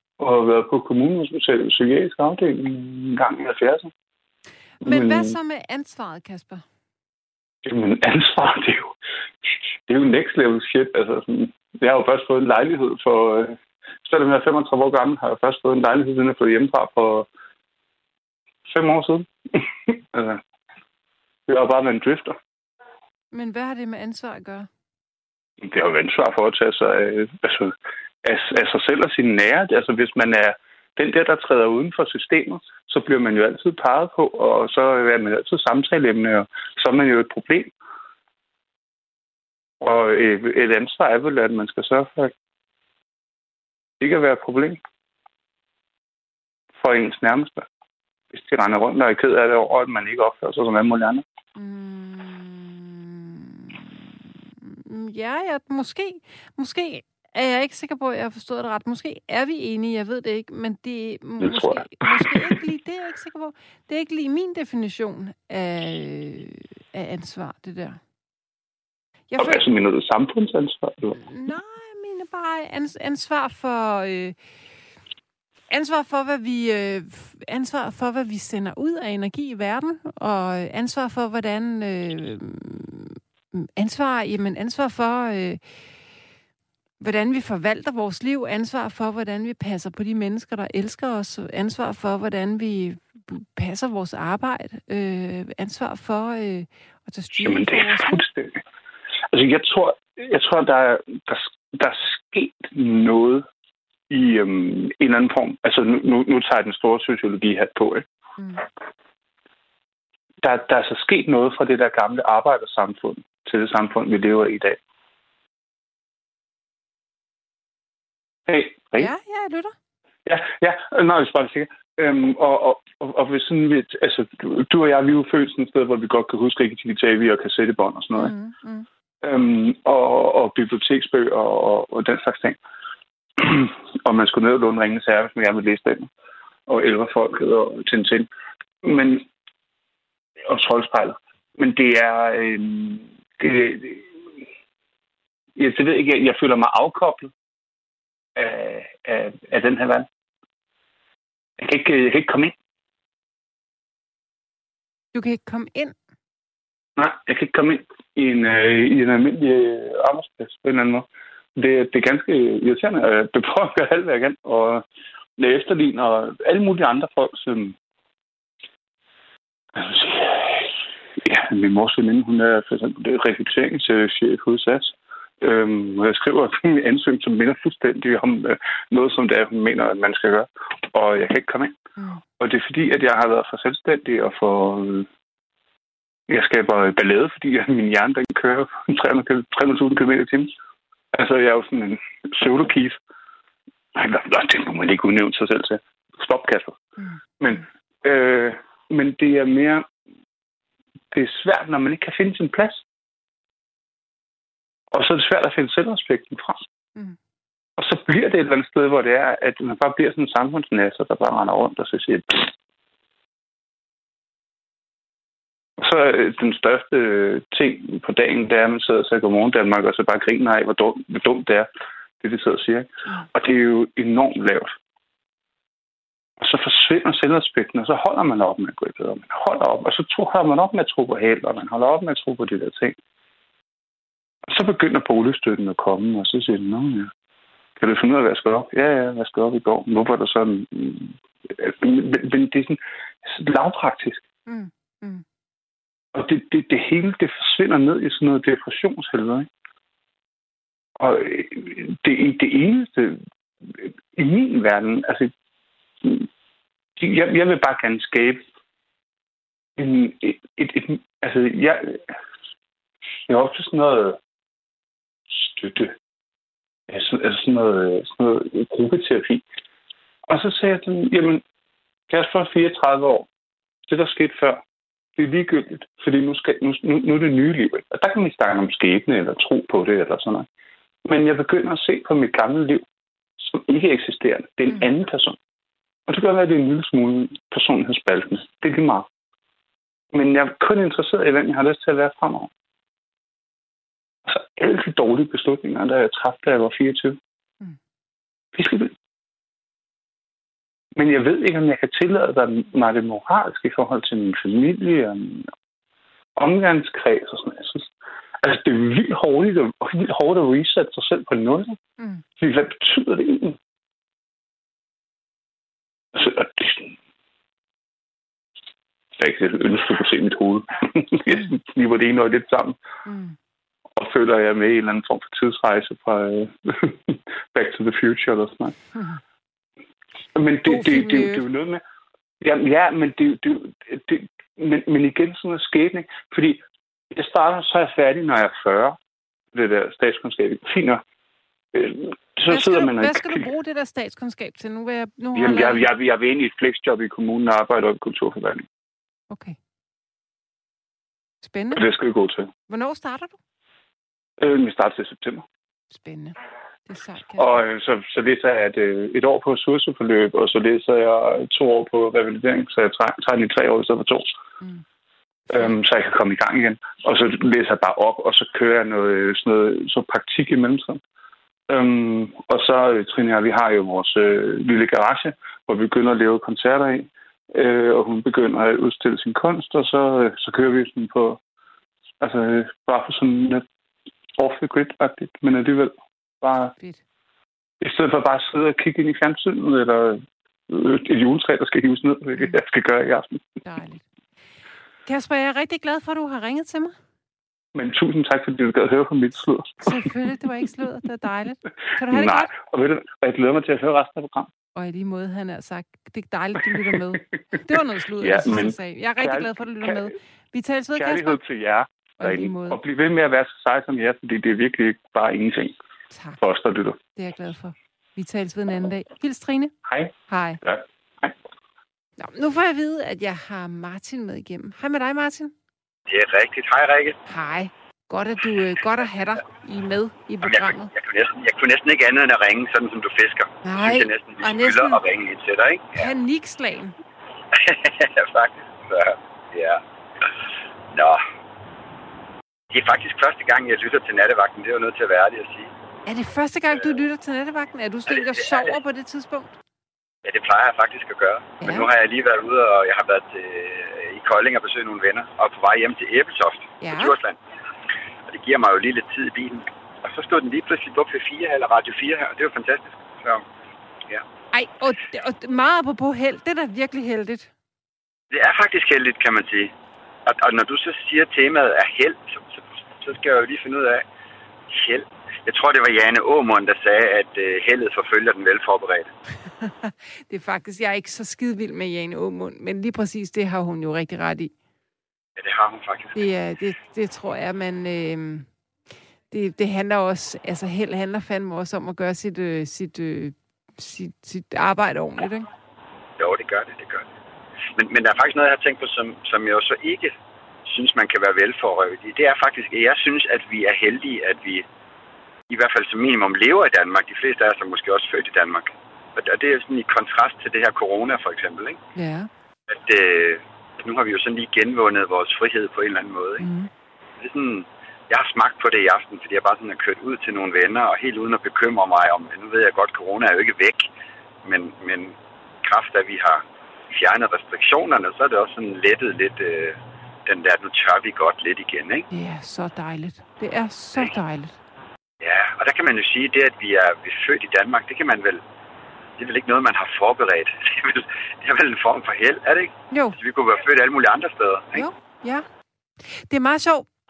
Og har været på kommunehospitalet psykiatrisk afdeling en gang i 70'erne. Men hvad så med ansvaret, Kasper? Jamen, ansvar, det er jo, det er jo next level shit. Altså, sådan, jeg har jo først fået en lejlighed for... Øh, selvom jeg er 35 år gammel, har jeg først fået en lejlighed, siden jeg flyttede hjemmefra for fem år siden. altså, det har bare været en drifter. Men hvad har det med ansvar at gøre? Det har jo ansvar for at tage sig af, altså, af, af sig selv og sine nære. Altså, hvis man er den der, der træder uden for systemet, så bliver man jo altid peget på, og så er man altid samtaleemne, og så er man jo et problem. Og øh, et ansvar er vel, at man skal sørge for, at det ikke at være et problem for ens nærmeste. Hvis de render rundt og er ked af det over, at man ikke opfører sig som alle mulige andre. Mm, ja, ja, måske, måske er jeg ikke sikker på, at jeg har forstået det ret. Måske er vi enige, jeg ved det ikke, men det er måske, tror jeg. måske ikke lige, det er jeg ikke sikker på. Det er ikke lige min definition af, af ansvar, det der. Jeg Og hvad så mener du samfundsansvar? Eller? Nej, jeg mener bare ans- ansvar for... Øh, ansvar for, hvad vi øh, ansvar for, hvad vi sender ud af energi i verden, og øh, ansvar for, hvordan... Øh, ansvar, jamen ansvar for... Øh, hvordan vi forvalter vores liv, ansvar for, hvordan vi passer på de mennesker, der elsker os, ansvar for, hvordan vi passer vores arbejde, øh, ansvar for øh, at tage styring Jamen, det er fuldstændig. Altså, jeg tror, jeg tror der, er, der, der er sket noget i øhm, en eller anden form. Altså, nu, nu, nu tager jeg den store sociologi hat på, ikke? Mm. Der, der er så sket noget fra det der gamle arbejdersamfund til det samfund, vi lever i i dag. Hey, hey. Ja, ja, jeg lytter. Ja, ja, nej, jeg er bare sikker. Øhm, og, og, og, og hvis sådan lidt, altså, du, du og jeg, vi er jo født sådan et sted, hvor vi godt kan huske ikke tv og kassettebånd og sådan noget. Mm. Mm. Øhm, og, og biblioteksbøger og, og, og den slags ting. og man skulle ned og låne Ringens Herre, hvis man gerne ville læse den. Og Elverfolket og Tintin. Men, og Troldspejlet. Men det er... Øhm, det, det, jeg, det ved jeg ikke, jeg, jeg føler mig afkoblet af, af, af den her verden. Jeg kan, ikke, jeg kan ikke komme ind. Du kan ikke komme ind. Nej, jeg kan ikke komme ind i en, øh, i en almindelig øh, arbejdsplads på en eller anden måde. Det, det er ganske irriterende. Jeg prøver at gøre alt, hvad jeg kan. Og jeg efterligner alle mulige andre folk, som... Ja, min mors veninde, hun er for eksempel rekrutteringschef hos SAS. Og jeg skriver en ansøgning, som minder fuldstændig om øh, noget, som det er, hun mener, at man skal gøre. Og jeg kan ikke komme ind. Mm. Og det er fordi, at jeg har været for selvstændig og for... Øh, jeg skaber ballade, fordi min hjerne, den kører 300.000 km i timen. Altså, jeg er jo sådan en pseudo-piece. Nej, det må man ikke udnævne sig selv til. Stop, Kasper. Mm. Men, øh, men det er mere... Det er svært, når man ikke kan finde sin plads. Og så er det svært at finde selvrespekten fra. Mm. Og så bliver det et eller andet sted, hvor det er, at man bare bliver sådan en samfundsnasser, der bare render rundt og så siger, "Pff." Så øh, den største øh, ting på dagen, det er, at man sidder og siger godmorgen Danmark, og så bare griner af, hvor dumt, hvor dumt det er, det de sidder og siger. Og det er jo enormt lavt. Og så forsvinder selvrespekten, og så holder man op med at gå i bedre. Man holder op, og så holder man op med at tro på held, og man holder op med at tro på de der ting. Og så begynder boligstøtten at komme, og så siger Nå, ja. kan du finde ud af, hvad jeg skal op? Ja, ja, hvad skal op i går? Hvorfor er der sådan... Men, men det er sådan lavpraktisk. Mm. Mm. Og det, det, det hele, det forsvinder ned i sådan noget depressionshelvede, ikke? Og øh, det, det eneste i min verden, altså, jeg, jeg vil bare gerne skabe en, et, et, et, altså, jeg, jeg har også sådan noget støtte, altså, altså sådan noget, sådan noget gruppeterapi. Og så sagde jeg til dem, jamen, Kasper 34 år, det der skete før, det er ligegyldigt, fordi nu, skal, nu, nu, nu er det nye liv. Og der kan vi snakke om skæbne, eller tro på det, eller sådan noget. Men jeg begynder at se på mit gamle liv, som ikke eksisterer. Det er en mm. anden person. Og det være, at det er en lille smule personlighedsspaltende. Det er lige meget. Men jeg er kun interesseret i, hvem jeg har lyst til at være fremover. Alle de dårlige beslutninger, der jeg træffede, da jeg var 24. Mm. Skal men jeg ved ikke, om jeg kan tillade mig det moralsk i forhold til min familie og min omgangskreds og sådan noget. Jeg synes, altså, det er vildt hårdt, og vildt hårdt at reset sig selv på nul. Mm. Fordi, hvad betyder det egentlig? Altså, det er sådan... Jeg ikke ønske, at kunne se mit hoved. jeg sniver det ene og lidt sammen. Mm. Og føler, at jeg er med i en eller anden form for tidsrejse fra uh, Back to the Future eller sådan noget. Mm. Men det, det, det, det, det er jo noget med... Ja, ja men, det, det, det, men, men igen sådan noget skæbning. Fordi jeg starter, så er jeg færdig, når jeg er 40. Det der statskundskab. Fint nok. Øh, så hvad sidder man du, hvad skal du bruge det der statskundskab til? Nu vil jeg, nu Jamen, jeg, jeg, jeg, jeg vil ind i et flexjob i kommunen og arbejde op i kulturforvaltning. Okay. Spændende. Og det skal vi gå til. Hvornår starter du? Øh, vi starter til september. Spændende. Det er sejt, og øh, så, så læser jeg et, øh, et år på ressourceforløb, og så læser jeg to år på revalidering, så jeg tager i tre år i stedet for to. Mm. Øhm, så jeg kan komme i gang igen. Og så læser jeg bare op, og så kører jeg noget, sådan noget så praktik i mellemtiden. Øhm, og så, øh, Trine vi har jo vores øh, lille garage, hvor vi begynder at lave koncerter i. Øh, og hun begynder at udstille sin kunst, og så, øh, så kører vi sådan på, altså bare for sådan lidt off the grid men alligevel Bare, Fedt. I stedet for bare at sidde og kigge ind i fjernsynet, eller et juletræ, der skal hives ned, hvilket mm. jeg skal gøre i aften. Dejligt. Kasper, jeg er rigtig glad for, at du har ringet til mig. Men tusind tak, fordi du gad høre på mit slud. Selvfølgelig, det var ikke slud. Det er dejligt. Kan du have det Nej, godt? og ved du, jeg glæder mig til at høre resten af programmet. Og i lige måde, han har sagt, det er dejligt, du lytter med. Det var noget slud, ja, jeg synes, men, jeg sagde. Jeg er rigtig glad for, at du lytter med. Vi tales ved, Kasper. Kærlighed til jer. Og, lige måde. og bliv ved med at være så sej som jer, fordi det er virkelig bare ingenting. Tak. For os, der lytter. Det er jeg glad for. Vi tales ved en anden dag. Hils Trine. Hej. Hej. Ja. Hej. Nå, nu får jeg at vide, at jeg har Martin med igennem. Hej med dig, Martin. Det er rigtigt. Hej, Rikke. Hej. Godt at, du, øh, godt at have dig i med i programmet. Jeg, jeg, kunne næsten, jeg kunne næsten ikke andet end at ringe, sådan som du fisker. Nej, synes jeg næsten, vi næsten... at ringe et til dig, ikke? Ja. Panikslagen. ja, faktisk. Så, ja. Nå. Det er faktisk første gang, jeg lytter til nattevagten. Det er jo nødt til at være ærlig at sige. Er det første gang, du lytter til nattevagten? Er du sådan der sover på det tidspunkt? Ja, det plejer jeg faktisk at gøre. Ja. Men nu har jeg lige været ude, og jeg har været øh, i Kolding og besøgt nogle venner, og på vej hjem til Æbeltoft ja. på Djursland. Og det giver mig jo lige lidt tid i bilen. Og så stod den lige pludselig på P4 her, eller Radio 4 her, og det var fantastisk. Så, ja. Ej, og, og meget på held. Det er da virkelig heldigt. Det er faktisk heldigt, kan man sige. Og, og når du så siger, at temaet er held, så, så, så skal jeg jo lige finde ud af, held, jeg tror, det var Jane Aumund, der sagde, at øh, heldet forfølger den velforberedte. det er faktisk, jeg er ikke så skide vild med Jane Aumund, men lige præcis det har hun jo rigtig ret i. Ja, det har hun faktisk. Det, er, det, det tror jeg, man... Øh, det, det handler også... Altså, held handler fandme også om at gøre sit, øh, sit, øh, sit, sit arbejde ordentligt, ikke? Jo, det gør det, det gør det. Men, men der er faktisk noget, jeg har tænkt på, som, som jeg så ikke synes, man kan være velforrøvet i. Det er faktisk, at jeg synes, at vi er heldige, at vi i hvert fald som minimum lever i Danmark. De fleste af os er måske også født i Danmark. Og det er sådan i kontrast til det her corona, for eksempel. Ikke? Ja. At, øh, nu har vi jo sådan lige genvundet vores frihed på en eller anden måde. Ikke? Mm. Det er sådan, jeg har smagt på det i aften, fordi jeg bare sådan har kørt ud til nogle venner, og helt uden at bekymre mig om, nu ved jeg godt, corona er jo ikke væk, men, men kraft af, at vi har fjernet restriktionerne, så er det også sådan lettet lidt øh, den der, nu tør vi godt lidt igen, ikke? Det er så dejligt. Det er så dejligt. Ja, og der kan man jo sige, det at vi er, vi er født i Danmark, det kan man vel det er vel ikke noget, man har forberedt. Det er vel, det er vel en form for held, er det ikke? Jo. Så vi kunne være født alle mulige andre steder. Ikke? Jo, ja. Det er meget sjovt.